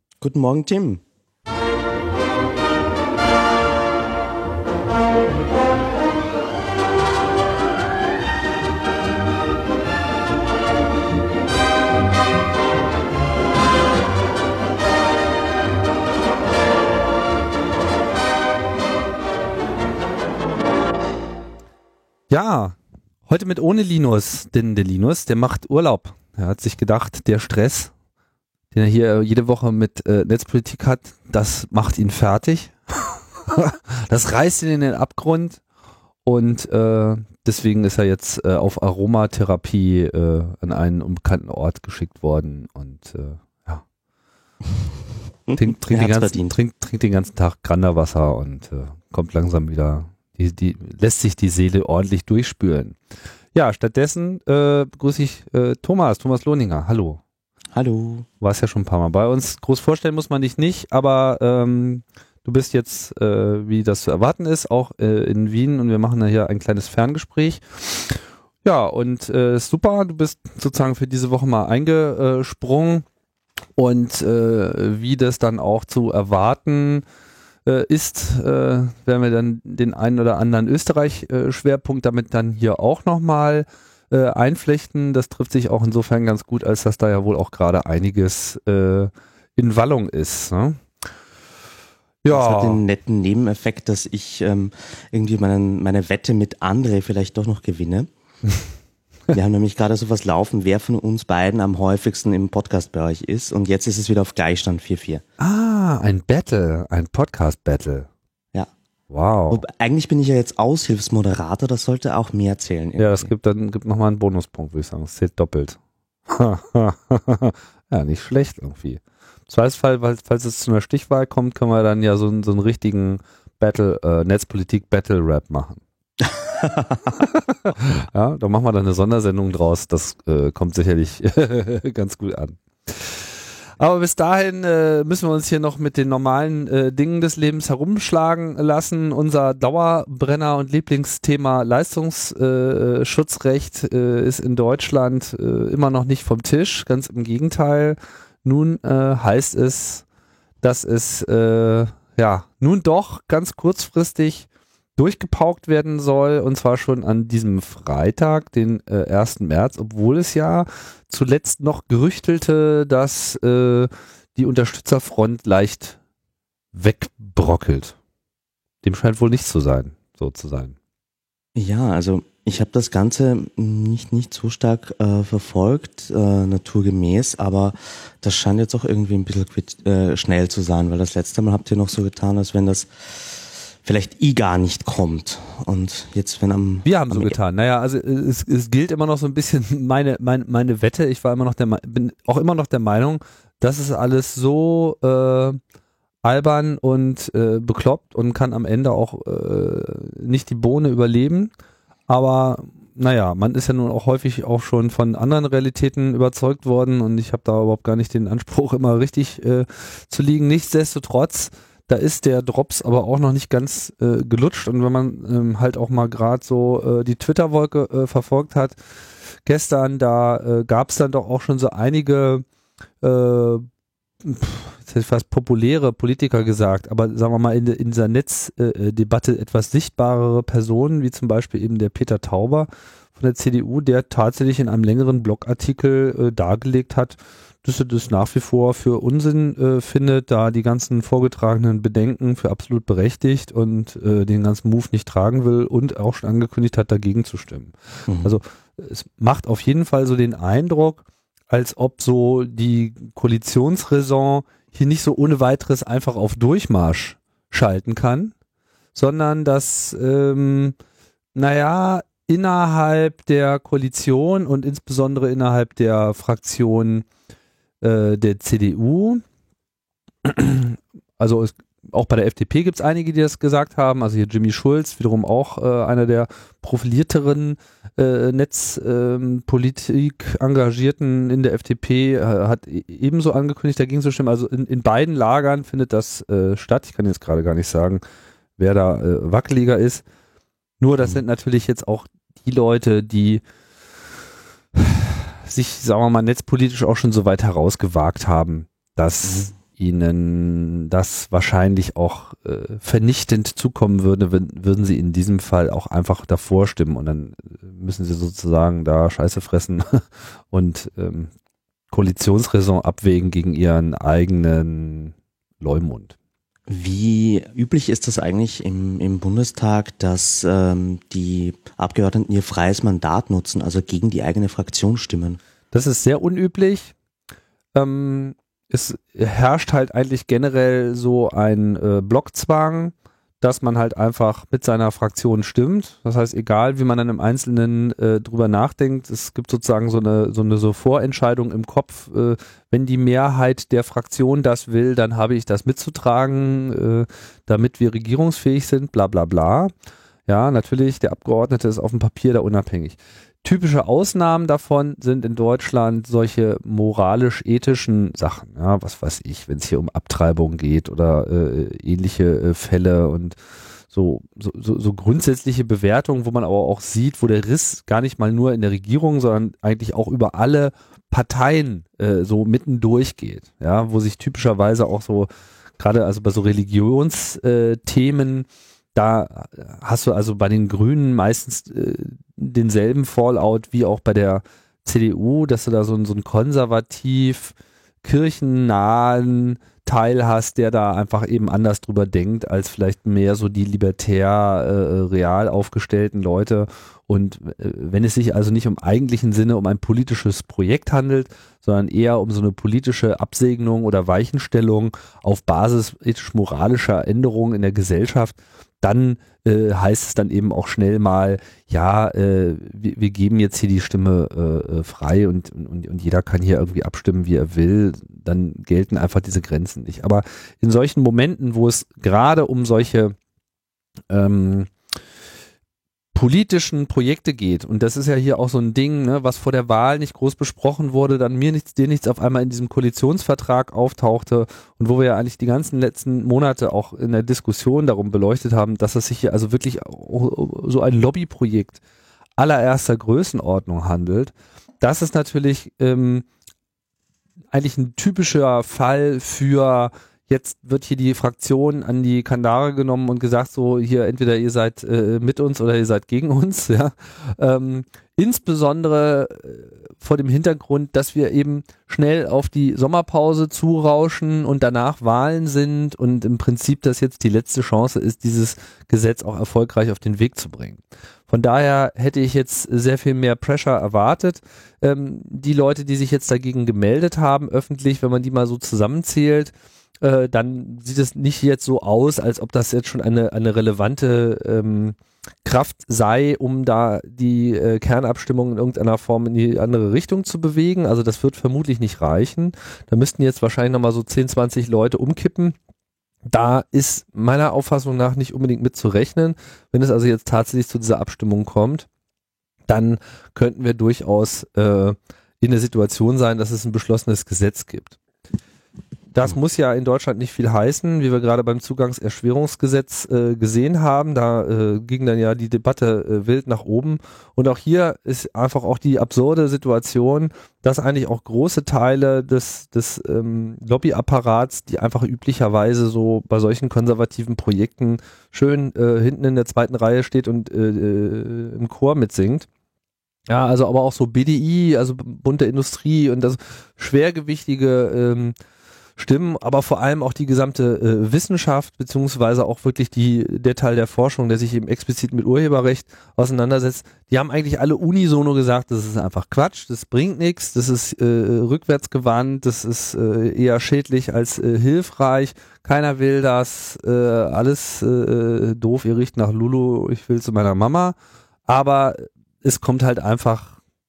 Guten Morgen, Tim. Ja, heute mit ohne Linus, denn der Linus, der macht Urlaub. Er hat sich gedacht, der Stress, den er hier jede Woche mit äh, Netzpolitik hat, das macht ihn fertig. das reißt ihn in den Abgrund und äh, deswegen ist er jetzt äh, auf Aromatherapie äh, an einen unbekannten Ort geschickt worden und äh, ja. Trink, trink, den ganzen, trink, trink den ganzen Tag Granderwasser und äh, kommt langsam wieder die, die lässt sich die Seele ordentlich durchspülen. Ja, stattdessen äh, begrüße ich äh, Thomas, Thomas Lohninger. Hallo. Hallo. Du warst ja schon ein paar Mal bei uns. Groß vorstellen muss man dich nicht, aber ähm, du bist jetzt, äh, wie das zu erwarten ist, auch äh, in Wien und wir machen da hier ein kleines Ferngespräch. Ja, und äh, super, du bist sozusagen für diese Woche mal eingesprungen und äh, wie das dann auch zu erwarten äh, ist, äh, werden wir dann den einen oder anderen Österreich-Schwerpunkt damit dann hier auch nochmal äh, einflechten. Das trifft sich auch insofern ganz gut, als dass da ja wohl auch gerade einiges äh, in Wallung ist. Ne? Ja. Das hat den netten Nebeneffekt, dass ich ähm, irgendwie meinen, meine Wette mit André vielleicht doch noch gewinne. Wir haben nämlich gerade sowas laufen, wer von uns beiden am häufigsten im Podcast-Bereich ist. Und jetzt ist es wieder auf Gleichstand 4-4. Ah, ein Battle, ein Podcast-Battle. Wow. Und eigentlich bin ich ja jetzt Aushilfsmoderator, das sollte auch mehr zählen. Irgendwie. Ja, es gibt dann gibt nochmal einen Bonuspunkt, würde ich sagen. Es zählt doppelt. ja, nicht schlecht irgendwie. Im Zweifelsfall, falls es zu einer Stichwahl kommt, können wir dann ja so, so einen richtigen Battle, äh, Netzpolitik-Battle-Rap machen. ja, da machen wir dann eine Sondersendung draus. Das äh, kommt sicherlich ganz gut an. Aber bis dahin äh, müssen wir uns hier noch mit den normalen äh, Dingen des Lebens herumschlagen lassen. Unser Dauerbrenner und Lieblingsthema Leistungsschutzrecht äh, ist in Deutschland äh, immer noch nicht vom Tisch. Ganz im Gegenteil. Nun äh, heißt es, dass es äh, ja nun doch ganz kurzfristig durchgepaukt werden soll und zwar schon an diesem Freitag, den äh, 1. März, obwohl es ja zuletzt noch gerüchtelte, dass äh, die Unterstützerfront leicht wegbrockelt. Dem scheint wohl nicht zu sein, so zu sein. Ja, also ich habe das Ganze nicht, nicht so stark äh, verfolgt, äh, naturgemäß, aber das scheint jetzt auch irgendwie ein bisschen äh, schnell zu sein, weil das letzte Mal habt ihr noch so getan, als wenn das vielleicht eh gar nicht kommt. Und jetzt, wenn am. Wir haben am so e- getan. Naja, also es, es gilt immer noch so ein bisschen meine, meine, meine Wette. Ich war immer noch der, bin auch immer noch der Meinung, das ist alles so äh, albern und äh, bekloppt und kann am Ende auch äh, nicht die Bohne überleben. Aber naja, man ist ja nun auch häufig auch schon von anderen Realitäten überzeugt worden und ich habe da überhaupt gar nicht den Anspruch, immer richtig äh, zu liegen. Nichtsdestotrotz da ist der Drops aber auch noch nicht ganz äh, gelutscht. Und wenn man ähm, halt auch mal gerade so äh, die Twitter-Wolke äh, verfolgt hat, gestern, da äh, gab es dann doch auch schon so einige äh, fast populäre Politiker gesagt, aber sagen wir mal in, in dieser Netzdebatte äh, etwas sichtbarere Personen, wie zum Beispiel eben der Peter Tauber von der CDU, der tatsächlich in einem längeren Blogartikel äh, dargelegt hat, dass er das nach wie vor für Unsinn äh, findet, da die ganzen vorgetragenen Bedenken für absolut berechtigt und äh, den ganzen Move nicht tragen will und auch schon angekündigt hat, dagegen zu stimmen. Mhm. Also es macht auf jeden Fall so den Eindruck, als ob so die Koalitionsräson hier nicht so ohne weiteres einfach auf Durchmarsch schalten kann, sondern dass, ähm, naja, innerhalb der Koalition und insbesondere innerhalb der Fraktion äh, der CDU. Also es, auch bei der FDP gibt es einige, die das gesagt haben. Also hier Jimmy Schulz, wiederum auch äh, einer der profilierteren äh, Netzpolitik ähm, Engagierten in der FDP, äh, hat e-, ebenso angekündigt, dagegen zu stimmen. Also in, in beiden Lagern findet das äh, statt. Ich kann jetzt gerade gar nicht sagen, wer da äh, wackeliger ist. Nur das mhm. sind natürlich jetzt auch die Leute, die sich, sagen wir mal, netzpolitisch auch schon so weit herausgewagt haben, dass mhm. ihnen das wahrscheinlich auch äh, vernichtend zukommen würde, wenn, würden sie in diesem Fall auch einfach davor stimmen und dann müssen sie sozusagen da Scheiße fressen und ähm, Koalitionsräson abwägen gegen ihren eigenen Leumund. Wie üblich ist das eigentlich im, im Bundestag, dass ähm, die Abgeordneten ihr freies Mandat nutzen, also gegen die eigene Fraktion stimmen? Das ist sehr unüblich. Ähm, es herrscht halt eigentlich generell so ein äh, Blockzwang dass man halt einfach mit seiner Fraktion stimmt. Das heißt, egal wie man dann im Einzelnen äh, drüber nachdenkt, es gibt sozusagen so eine so eine so Vorentscheidung im Kopf. Äh, wenn die Mehrheit der Fraktion das will, dann habe ich das mitzutragen, äh, damit wir regierungsfähig sind. Bla bla bla. Ja, natürlich, der Abgeordnete ist auf dem Papier da unabhängig. Typische Ausnahmen davon sind in Deutschland solche moralisch-ethischen Sachen. Ja, was weiß ich, wenn es hier um Abtreibung geht oder äh, ähnliche äh, Fälle und so, so, so grundsätzliche Bewertungen, wo man aber auch sieht, wo der Riss gar nicht mal nur in der Regierung, sondern eigentlich auch über alle Parteien äh, so mitten durchgeht. Ja, wo sich typischerweise auch so, gerade also bei so Religionsthemen, äh, da hast du also bei den Grünen meistens äh, denselben Fallout wie auch bei der CDU, dass du da so, so einen konservativ kirchennahen Teil hast, der da einfach eben anders drüber denkt, als vielleicht mehr so die libertär äh, real aufgestellten Leute. Und äh, wenn es sich also nicht im eigentlichen Sinne um ein politisches Projekt handelt, sondern eher um so eine politische Absegnung oder Weichenstellung auf Basis ethisch-moralischer Änderungen in der Gesellschaft, dann äh, heißt es dann eben auch schnell mal, ja, äh, wir, wir, geben jetzt hier die Stimme äh, äh, frei und, und, und jeder kann hier irgendwie abstimmen, wie er will. Dann gelten einfach diese Grenzen nicht. Aber in solchen Momenten, wo es gerade um solche ähm, politischen Projekte geht, und das ist ja hier auch so ein Ding, ne, was vor der Wahl nicht groß besprochen wurde, dann mir nichts, dir nichts auf einmal in diesem Koalitionsvertrag auftauchte und wo wir ja eigentlich die ganzen letzten Monate auch in der Diskussion darum beleuchtet haben, dass es sich hier also wirklich so ein Lobbyprojekt allererster Größenordnung handelt. Das ist natürlich ähm, eigentlich ein typischer Fall für Jetzt wird hier die Fraktion an die Kandare genommen und gesagt, so hier entweder ihr seid äh, mit uns oder ihr seid gegen uns. Ja. Ähm, insbesondere äh, vor dem Hintergrund, dass wir eben schnell auf die Sommerpause zurauschen und danach Wahlen sind und im Prinzip das jetzt die letzte Chance ist, dieses Gesetz auch erfolgreich auf den Weg zu bringen. Von daher hätte ich jetzt sehr viel mehr Pressure erwartet. Ähm, die Leute, die sich jetzt dagegen gemeldet haben, öffentlich, wenn man die mal so zusammenzählt, äh, dann sieht es nicht jetzt so aus, als ob das jetzt schon eine, eine relevante ähm, Kraft sei, um da die äh, Kernabstimmung in irgendeiner Form in die andere Richtung zu bewegen. Also das wird vermutlich nicht reichen. Da müssten jetzt wahrscheinlich nochmal so 10, 20 Leute umkippen. Da ist meiner Auffassung nach nicht unbedingt mit zu rechnen. Wenn es also jetzt tatsächlich zu dieser Abstimmung kommt, dann könnten wir durchaus äh, in der Situation sein, dass es ein beschlossenes Gesetz gibt. Das muss ja in Deutschland nicht viel heißen, wie wir gerade beim Zugangserschwerungsgesetz äh, gesehen haben. Da äh, ging dann ja die Debatte äh, wild nach oben. Und auch hier ist einfach auch die absurde Situation, dass eigentlich auch große Teile des, des ähm, Lobbyapparats, die einfach üblicherweise so bei solchen konservativen Projekten schön äh, hinten in der zweiten Reihe steht und äh, äh, im Chor mitsingt. Ja, also aber auch so BDI, also bunte Industrie und das schwergewichtige ähm, stimmen, aber vor allem auch die gesamte äh, Wissenschaft, beziehungsweise auch wirklich die, der Teil der Forschung, der sich eben explizit mit Urheberrecht auseinandersetzt, die haben eigentlich alle unisono gesagt, das ist einfach Quatsch, das bringt nichts, das ist äh, rückwärtsgewandt, das ist äh, eher schädlich als äh, hilfreich, keiner will das, äh, alles äh, doof, ihr riecht nach Lulu, ich will zu meiner Mama, aber es kommt halt einfach